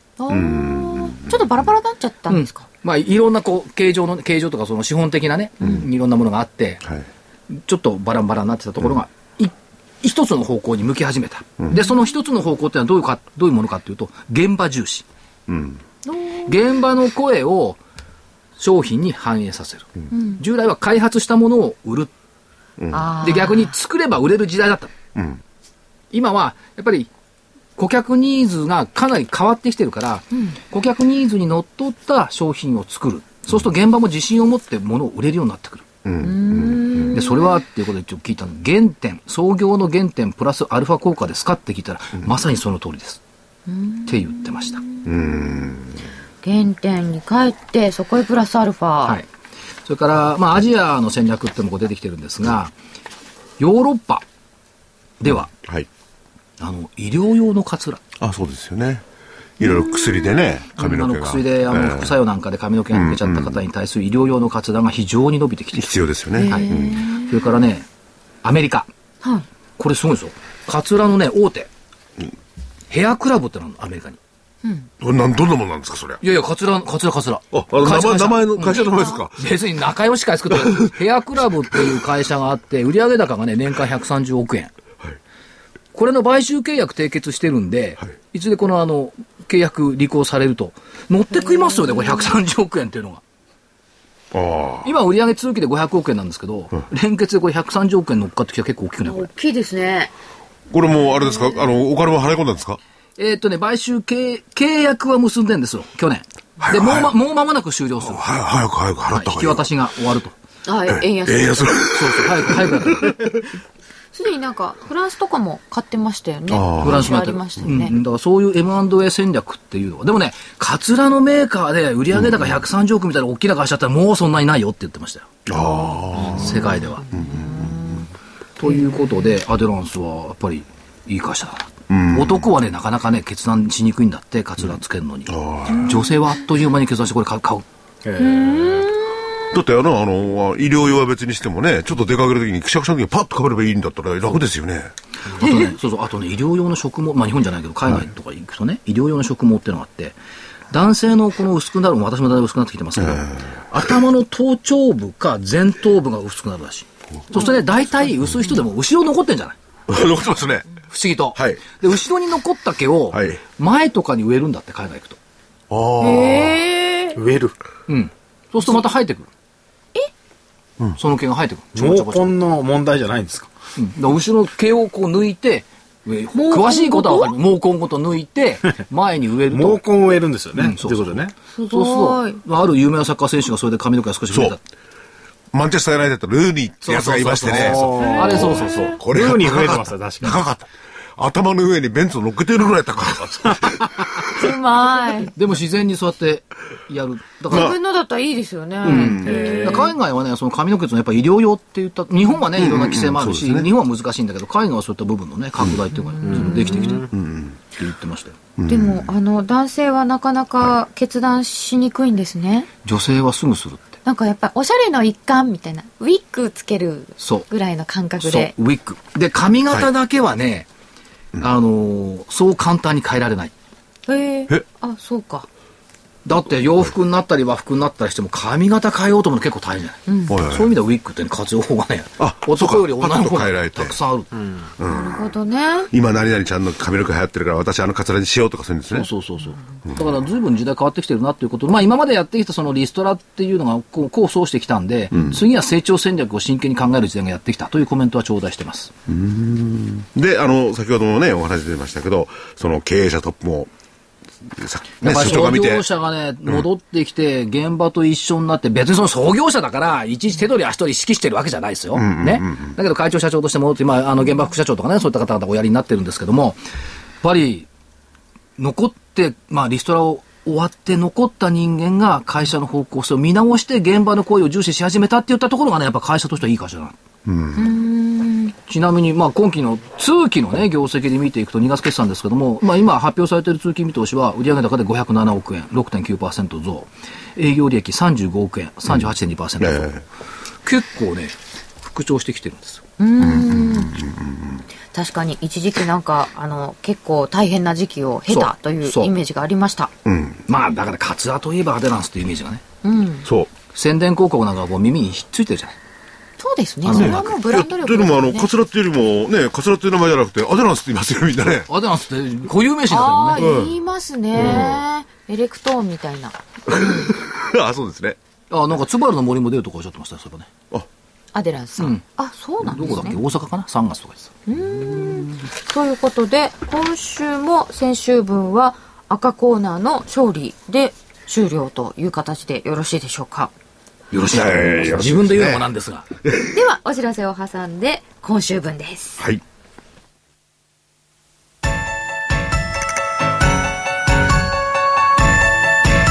あーちょっとバラバラになっちゃったんですか。まあ、いろんなこう、形状の、形状とかその資本的なね、いろんなものがあって、はい。ちょっとバラバラになってたところが、い一つの方向に向き始めた、でその一つの方向っていうのはどういうかどういうものかっていうと現場重視うん。現場の声を商品に反映させる、従来は開発したものを売るあーで逆に作れば売れる時代だったうん。今はやっぱり顧客ニーズがかなり変わってきてるから、顧客ニーズにのっとった商品を作るそうすると現場も自信を持って物を売れるようになってくるうん。でそれはっていうことで一応聞いたの原点創業の原点プラスアルファ効果ですかって聞いたら、まさにその通りです、って言ってました、うん。原点に帰って、そこへプラスアルファ。はい、それから、まあ、アジアの戦略ってのもこう出てきてるんですがヨーロッパでははい。あの医療用のカツラあ、そうですよね。いろいろ薬でね、髪の毛あが。薬であのえー副作用なんかで髪の毛が抜けちゃった方に対する医療用のカツラが非常に伸びてきている、必要ですよね。はいうんそれからねアメリカはい。これすごいですよカツラのね大手ヘアクラブってのがあるのアメリカにどんな、どんなものなんですか、それ。あ、いやいや、カツラ、カツラ、カツラ。あの名会社会前、名前。の、社会社の名前ですか。別に仲良し会作って る、ヘアクラブっていう会社があって、売上高がね、年間130億円。これの買収契約締結してるんで、はいい、つでこのあの、契約履行されると、乗ってくいますよね、これ130億円っていうのが。ああ。今、売上通期で500億円なんですけど、連結でこれ130億円乗っかってきたら結構大きくね、こ大れ。きいですね。これもう、あれですか、あの、お金も払い込んだんですかえーっとね、買収契契約は結んでんですよ、去年。で、もうま、もう間もなく終了する。は早く早く払はっいた引方がいきい。渡しが終わると。あえ円安ええ、いや、それ。そうそう、早く、早くやった。すでになんかフランスとかも買ってましたよねあーフランスもやあってりるましたよね、うんだからそういう M&A 戦略っていうのは。でもね、カツラのメーカーで売上高130億みたいな大きな会社だったらもうそんなにないよって言ってましたよ。あ世界では。ということで、アデランスはやっぱりいい会社だな。男はね、なかなかね、決断しにくいんだって、カツラつけるのに。女性はあっという間に決断してこれ買う買う。あ。だってあの、あの、医療用は別にしてもね、ちょっと出かけるときにくしゃくしゃの時にパッとかぶればいいんだったら楽です よね。あとね、そうそう、あとね、医療用の食毛、まあ日本じゃないけど、海外とか行くとね、医療用の食毛っていうのがあって、男性のこの薄くなる、私もだいぶ薄くなってきてますけど、頭の頭頂部か前頭部が薄くなるらしい。そしてね、大体薄い人でも後ろ残ってんじゃない残ってますね。不思議と。はいで、後ろに残った毛をはい、前とかに植えるんだって、海外行くと。ああ。植える。うん。そうするとまた生えてくる。えその毛が生えてくる。ちょこち毛ょこちょこ根の問題じゃないんですか。うん、だから後ろの毛をこう抜いて、上詳しいことはわかる。毛根ごと抜い て、前に植えると毛。根を植えるんですようねん。そとういうことでね。すそうごすいると、ある有名なサッカー選手がそれで髪の毛が少し増えた。マンチェスターユナイテッド、ルーニーってやつがいましてね。そうそうそうあれそうそうそう。これがルーニー高増えてかっますたよ確かに高かった。頭の上にベンツを乗っけてるぐらい高かった。うまいでも自然にそうやってやる。だか自ら、分のだったらいいですよね、だから海外はね、その髪の毛っていうのはやっぱり医療用って言った、日本はね、いろんな規制もあるし、そうですね日本は難しいんだけど、海外はそういった部分のね、拡大っていうのがね、そのできてきてるって言ってましたよ。でもあの男性はなかなか決断しにくいんですね、女性はすぐするって。なんかやっぱおしゃれの一環みたいなウィッグつけるそうぐらいの感覚そうで、ウィッグ。で、髪型だけはね、あのー、そう簡単に変えられない。へええあそうかだって洋服になったり和服になったりしても髪型変えようと思うの結構大変じゃない、はいはいそういう意味ではウィッグってね活用法がねあ男より女のそう方かパッと変えらがれてたくさんある、なるほどね今、何々ちゃんの髪の毛流行ってるから、私あのカツラにしようとかするんですね。そうそうそうそうだから随分時代変わってきてるなっていうことまあ今までやってきたそのリストラっていうのがこう功を奏してきたんで、次は成長戦略を真剣に考える時代がやってきたというコメントは頂戴してます、で、あの、先ほどもね、お話出てましたけど、その経営者トップも、さやね、っぱり所長が創見て業、者がね、戻ってきて、現場と一緒になって、別にその創業者だから、いちいち手取り足取り指揮してるわけじゃないですよ。ね。だけど会長社長として戻って、まあ、あの、現場副社長とかね、そういった方々がおやりになってるんですけども、やっぱり、残って、まあ、リストラを終わって残った人間が会社の方向性を見直して、現場の声を重視し始めたって言ったところがね、やっぱ会社としてはいい会社だな。ちなみに、まあ、今期の通期のね、業績で見ていくと2月決算ですけども、まあ、今発表されている通期見通しは、売上高で507億円、6.9%増。営業利益35億円、38.2%増。え結構ね、復調してきてるんですよ。確かに一時期なんかあの結構大変な時期を経たというそうイメージがありましたまあ、だから、カツラといえばアデランスというイメージがね。えそう。宣伝広告なんかがこう耳にひっついてるじゃない。そうですねそれはもうブランドいや力でですも、よあねの、カツラっていうよりも、ね、カツラっていう名前じゃなくて、アデランスって言いますよ、みんなね。アデランスって固有名詞だけどあねあ。ー言いますね、エレクトーンみたいな あ、そうですね。ああ、なんか、ツバルの森も出るとかおっしゃってましたよ、それね。アデランスさん、うんあそうなんどでこすだっけね大阪かな ?3 月とかです。ということで今週も先週分は赤コーナーの勝利で終了という形でよろしいでしょうかよろしいいやいやいや自分で言うのもなんですが。ではお知らせを挟んで今週分ですはい。